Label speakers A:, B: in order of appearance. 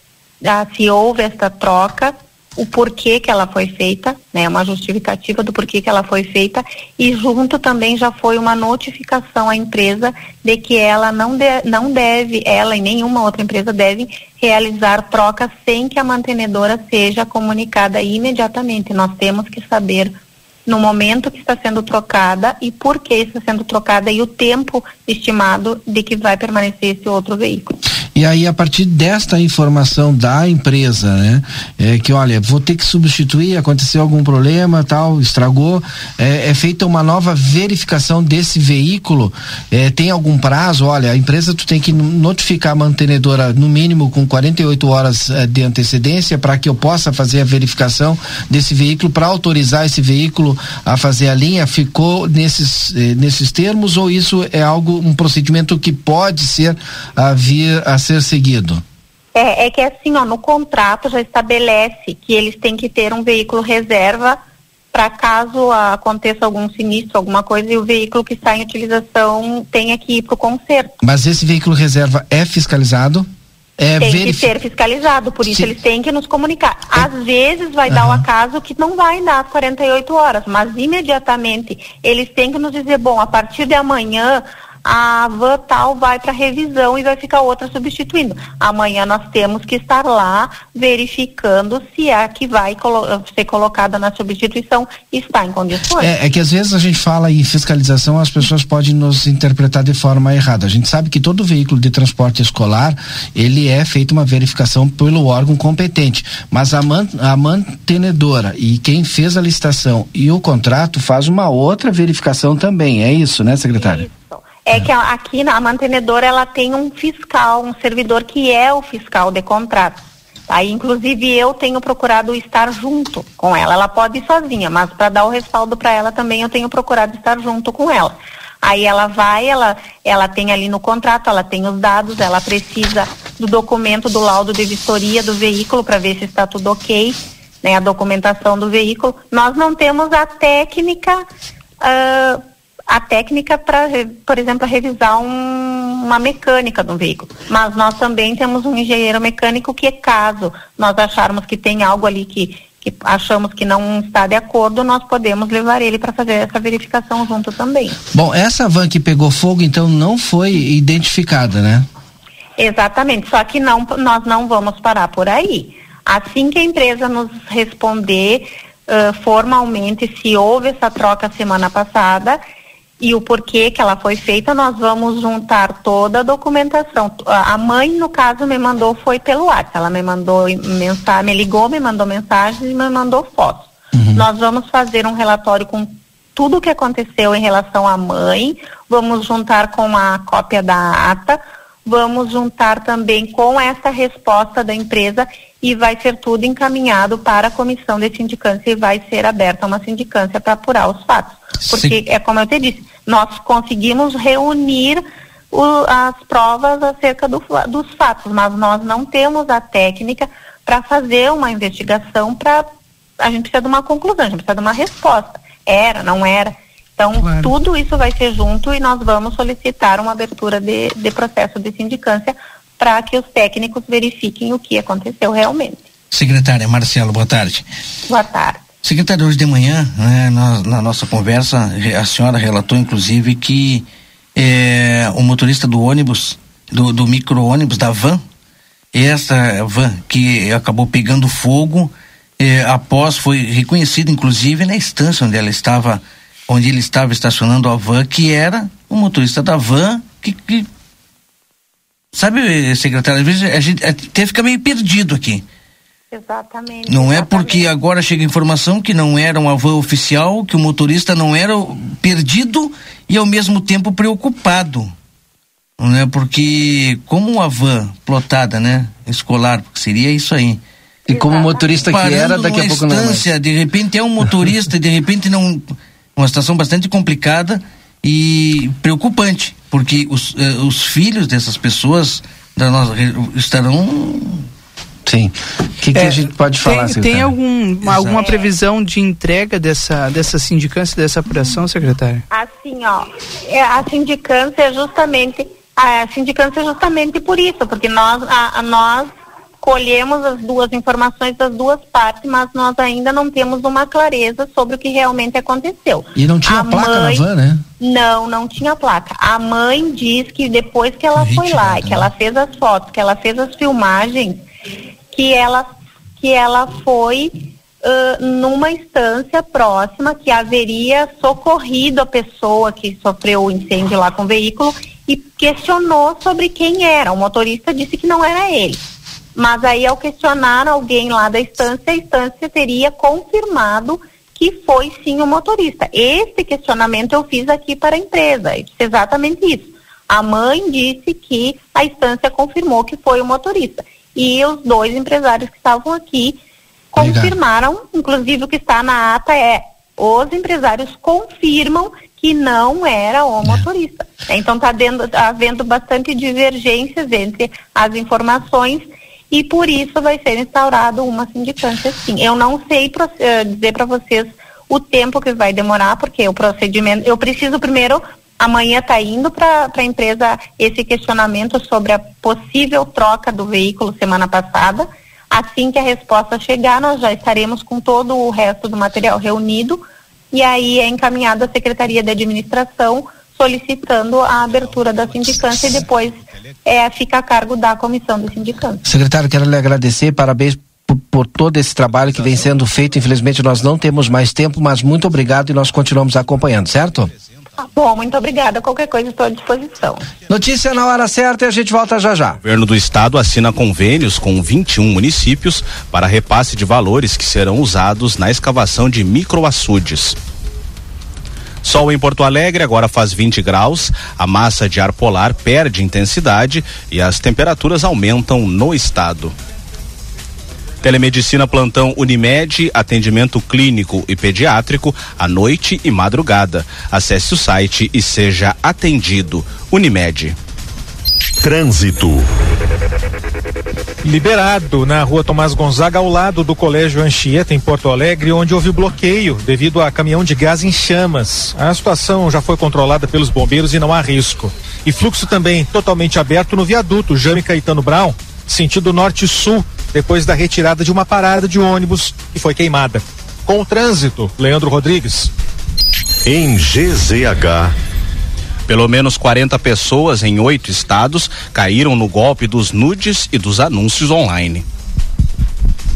A: ah, se houve esta troca, o porquê que ela foi feita, né, uma justificativa do porquê que ela foi feita e junto também já foi uma notificação à empresa de que ela não, de- não deve, ela e nenhuma outra empresa deve realizar troca sem que a mantenedora seja comunicada imediatamente. Nós temos que saber no momento que está sendo trocada e por que está sendo trocada e o tempo estimado de que vai permanecer esse outro veículo.
B: E aí, a partir desta informação da empresa, né? É, que olha, vou ter que substituir, aconteceu algum problema, tal, estragou, é, é feita uma nova verificação desse veículo, é, tem algum prazo, olha, a empresa tu tem que notificar a mantenedora no mínimo com 48 horas eh, de antecedência para que eu possa fazer a verificação desse veículo, para autorizar esse veículo a fazer a linha, ficou nesses, eh, nesses termos ou isso é algo, um procedimento que pode ser a vir a ser seguido?
A: É, é que assim, ó, no contrato já estabelece que eles têm que ter um veículo reserva para caso aconteça algum sinistro, alguma coisa, e o veículo que está em utilização tenha que ir para o conserto.
B: Mas esse veículo reserva é fiscalizado? É
A: tem
B: verif-
A: que ser fiscalizado, por isso
B: Se-
A: eles têm que nos comunicar. Às vezes vai dar o acaso que não vai dar as 48 horas, mas imediatamente eles têm que nos dizer, bom, a partir de amanhã a van tal vai para revisão e vai ficar outra substituindo. Amanhã nós temos que estar lá verificando se a que vai colo- ser colocada na substituição está em condições.
B: É, é que às vezes a gente fala em fiscalização, as pessoas podem nos interpretar de forma errada. A gente sabe que todo veículo de transporte escolar, ele é feita uma verificação pelo órgão competente, mas a, man, a mantenedora e quem fez a licitação e o contrato faz uma outra verificação também, é isso, né, secretária?
A: É que aqui a mantenedora ela tem um fiscal, um servidor que é o fiscal de contratos. Aí, inclusive, eu tenho procurado estar junto com ela. Ela pode ir sozinha, mas para dar o respaldo para ela também eu tenho procurado estar junto com ela. Aí ela vai, ela, ela tem ali no contrato, ela tem os dados, ela precisa do documento do laudo de vistoria do veículo para ver se está tudo ok, né, a documentação do veículo. Nós não temos a técnica ah, a técnica para, por exemplo, revisar um- uma mecânica do veículo. Mas nós também temos um engenheiro mecânico que, caso nós acharmos que tem algo ali que, que achamos que não está de acordo, nós podemos levar ele para fazer essa verificação junto também.
B: Bom, essa van que pegou fogo, então, não foi identificada, né?
A: Exatamente, só que não, nós não vamos parar por aí. Assim que a empresa nos responder ãh, formalmente se houve essa troca semana passada e o porquê que ela foi feita, nós vamos juntar toda a documentação. A mãe, no caso, me mandou foi pelo WhatsApp. Ela me mandou mensagem, me ligou, me mandou mensagem e me mandou fotos. Nós vamos fazer um relatório com tudo o que aconteceu em relação à mãe, vamos juntar com a cópia da ata, vamos juntar também com essa resposta da empresa e vai ser tudo encaminhado para a comissão de sindicância e vai ser aberta uma sindicância para apurar os fatos. Porque, é como eu te disse, nós conseguimos reunir o- as provas acerca do dos fatos, mas nós não temos a técnica para fazer uma investigação para a gente precisa de uma conclusão, a gente precisa de uma resposta. Era, não era. Então, tudo isso vai ser junto e nós vamos solicitar uma abertura de, de processo de sindicância para que os técnicos verifiquem o que aconteceu realmente.
C: Secretária Marcelo, boa tarde.
A: Boa tarde.
C: Secretário, hoje de manhã, né, na, na nossa conversa, a senhora relatou, inclusive, que eh, o motorista do ônibus, do, do micro-ônibus, da van, essa van que acabou pegando fogo, eh, após foi reconhecido, inclusive, na estância onde ela estava, onde ele estava estacionando a van, que era o motorista da van que, que sabe, secretário, às vezes a gente até fica meio perdido aqui.
A: Exatamente.
C: Não é porque agora chega a informação que não era uma van oficial, que o motorista não era perdido e ao mesmo tempo preocupado. Não é porque como uma van plotada, né, escolar, porque seria isso aí.
B: E como motorista que
C: Parando
B: era, daqui a pouco não é mais.
C: de repente é um motorista, e de repente não uma situação bastante complicada e preocupante, porque os, eh, os filhos dessas pessoas da nossa estarão
B: Sim. O que, que
D: É,
B: a gente pode
D: tem,
B: falar,
D: Tem
B: secretária?
D: algum, alguma previsão de entrega dessa, dessa sindicância, dessa apuração, secretário?
A: Assim, ó, é, a sindicância é justamente a sindicância é justamente por isso, porque nós a, a- nós colhemos as duas informações das duas partes, mas nós ainda não temos uma clareza sobre o que realmente aconteceu.
B: E não tinha
A: A
B: placa
A: mãe-
B: na van, né?
A: Não, não tinha placa. A mãe diz que depois que ela foi lá, e que ela fez as fotos, que ela fez as filmagens, que ela que ela foi ãh, numa instância próxima que haveria socorrido a pessoa que sofreu o incêndio lá com o veículo e questionou sobre quem era. O motorista disse que não era ele. Mas aí, ao questionar alguém lá da instância, a instância teria confirmado que foi sim o motorista. Esse questionamento eu fiz aqui para a empresa, eu disse exatamente isso. A mãe disse que a instância confirmou que foi o motorista. E os dois empresários que estavam aqui confirmaram, inclusive o que está na ata é os empresários confirmam que não era o motorista. Então está havendo bastante divergências entre as informações e por isso vai ser instaurado uma sindicância sim. Eu não sei pro, uh, dizer para vocês o tempo que vai demorar, porque o procedimento, eu preciso primeiro, amanhã está indo para a empresa esse questionamento sobre a possível troca do veículo semana passada. Assim que a resposta chegar, nós já estaremos com todo o resto do material reunido e aí é encaminhado à Secretaria de Administração solicitando a abertura da sindicância e depois é, fica a cargo da comissão do sindicância.
B: Secretário, quero lhe agradecer, parabéns por, por, todo esse trabalho que vem sendo feito. Infelizmente nós não temos mais tempo, mas muito obrigado e nós continuamos acompanhando, certo?
A: Ah, bom, muito obrigada. Qualquer coisa estou à disposição.
B: Notícia na hora certa e a gente volta já já.
E: O governo do estado assina convênios com 21 municípios para repasse de valores que serão usados na escavação de microaçudes. Sol em Porto Alegre agora faz 20 graus, a massa de ar polar perde intensidade e as temperaturas aumentam no estado. Telemedicina plantão Unimed, atendimento clínico e pediátrico à noite e madrugada. Acesse o site e seja atendido. Unimed.
F: Trânsito.
G: Liberado na rua Tomás Gonzaga, ao lado do Colégio Anchieta, em Porto Alegre, onde houve bloqueio devido a caminhão de gás em chamas. A situação já foi controlada pelos bombeiros e não há risco. E fluxo também totalmente aberto no viaduto Jame Caetano Brown, sentido norte-sul, depois da retirada de uma parada de ônibus que foi queimada. Com o trânsito, Leandro Rodrigues.
F: Em GZH.
E: Pelo menos 40 pessoas em oito estados caíram no golpe dos nudes e dos anúncios online.